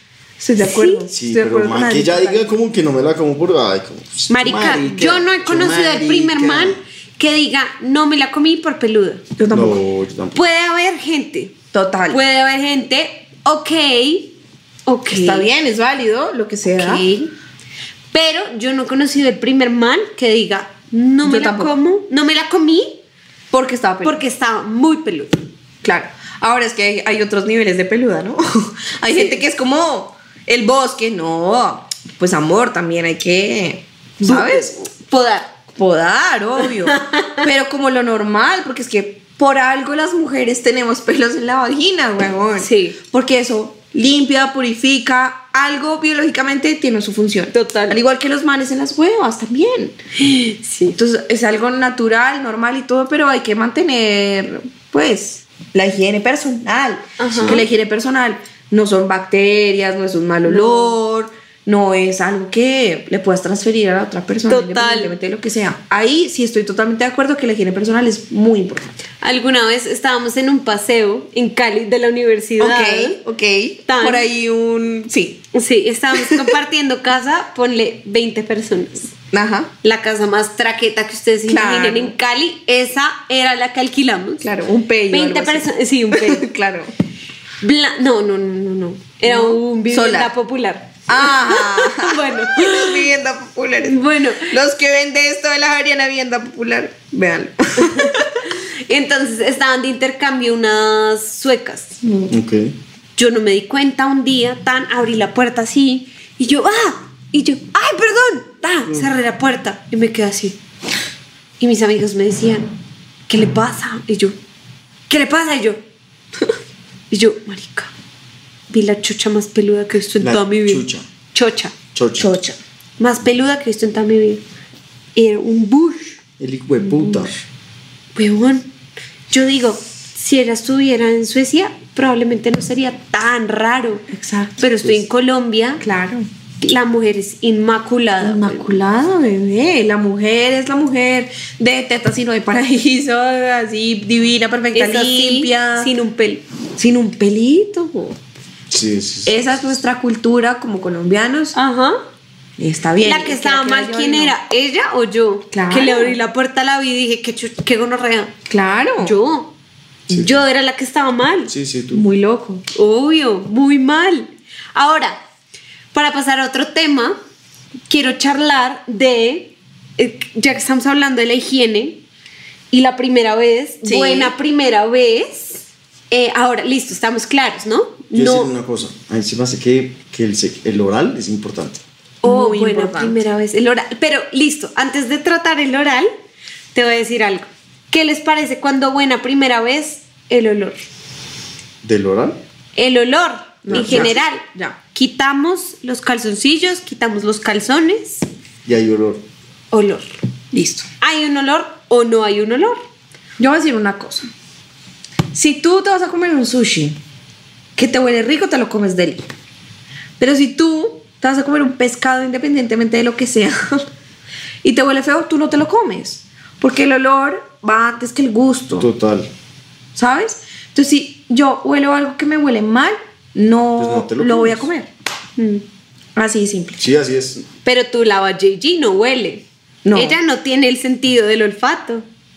Estoy de acuerdo. Sí, estoy de pero acuerdo con man, que Adri, ella total. diga como que no me la como por... Ay, como, pues, Marica, yo no he conocido al primer marica. man que diga, no me la comí por peluda. Yo tampoco. No, yo tampoco. Puede haber gente. Total. Puede haber gente, ok, ok. Está bien, es válido, lo que sea. ok. Pero yo no he conocido el primer man que diga, no me Yo la tampoco. como, no me la comí Porque estaba peluda. porque estaba muy peludo. Claro. Ahora es que hay, hay otros niveles de peluda, ¿no? hay gente que es como el bosque, no. Pues amor, también hay que, ¿sabes? Podar. Podar, obvio. Pero como lo normal, porque es que por algo las mujeres tenemos pelos en la vagina, huevón. Sí. Porque eso limpia, purifica, algo biológicamente tiene su función. Total. Al igual que los manes en las huevas también. Sí. Entonces es algo natural, normal y todo, pero hay que mantener, pues, la higiene personal. Ajá. Que la higiene personal no son bacterias, no es un mal olor, no es algo que le puedas transferir a la otra persona, Total. independientemente de lo que sea. Ahí sí estoy totalmente de acuerdo que la higiene personal es muy importante. Alguna vez estábamos en un paseo en Cali de la universidad. ok. Tan. Por ahí un... Sí. Sí, estábamos compartiendo casa, ponle 20 personas. Ajá. La casa más traqueta que ustedes se Claro. imaginen en Cali, esa era la que alquilamos. Claro, un pello. 20 algo así. personas, sí, un pello. claro. Bla- no, no, no, no, no. Era un vivienda Solar. popular. Ah, Bueno. Los vivienda populares. Bueno, Los que venden esto de la Javeriana Vivienda Popular, véanlo. entonces estaban de intercambio unas suecas. Ok. Yo no me di cuenta un día, tan abrí la puerta así y yo, ah, y yo, ay, perdón, Mm. tan, cerré la puerta y me quedé así. Y mis amigos me decían, ¿qué le pasa? Y yo, ¿qué le pasa? Y yo, y yo, marica, vi la chucha más peluda que he visto en La toda mi vida. chucha. Chocha. Chocha. Más peluda que he visto en toda mi vida. Era un bush. El hijo de puta. Mm. Huevón, yo digo, si era estuviera en Suecia, probablemente no sería tan raro. Exacto. Pues, Pero estoy en Colombia Claro. La mujer es inmaculada. Inmaculada, bebé. La mujer es la mujer de tetas y no de paraíso, así divina, perfecta, Es así, limpia, sin, sin un pelo. un pelito. Sí, sí, sí. Esa es nuestra cultura como colombianos. Ajá. Y Ah. está bien. la que estaba la mal, yo ¿quién no. era? ¿Ella o yo? Claro. Que le abrí la puerta a la vida y dije, qué, chu- qué gonorrea. Claro. Yo. Sí. Yo era la que estaba mal. Sí, sí, tú. Muy loco. Obvio, muy mal. Ahora, para pasar a otro tema, quiero charlar de, eh, ya que estamos hablando de la higiene, y la primera vez, Sí. buena primera vez. eh, ahora, listo, estamos claros, ¿no? Quiero no. decir una cosa. A mí se me hace que, que el, sec- el oral es importante. Oh, Muy buena importante. primera vez. El oral. Pero listo, antes de tratar el oral, te voy a decir algo. ¿Qué les parece cuando buena primera vez el olor? ¿Del oral? El olor No, en ya, general. ya. Quitamos los calzoncillos, quitamos los calzones. Y hay olor. Olor. Listo. ¿Hay un olor o no hay un olor? Yo voy a decir una cosa. Si tú te vas a comer un sushi que te huele rico, te lo comes deli. Pero si tú te vas a comer un pescado, independientemente de lo que sea, y te huele feo, tú no te lo comes. Porque el olor va antes que el gusto, Total. ¿sabes? Entonces, si yo huelo algo que me huele mal, no, Pues no te lo, lo voy a comes. comer. Mm. Así de simple. Sí, así es. Pero tu lava JG no huele. No. Ella no tiene el sentido del olfato.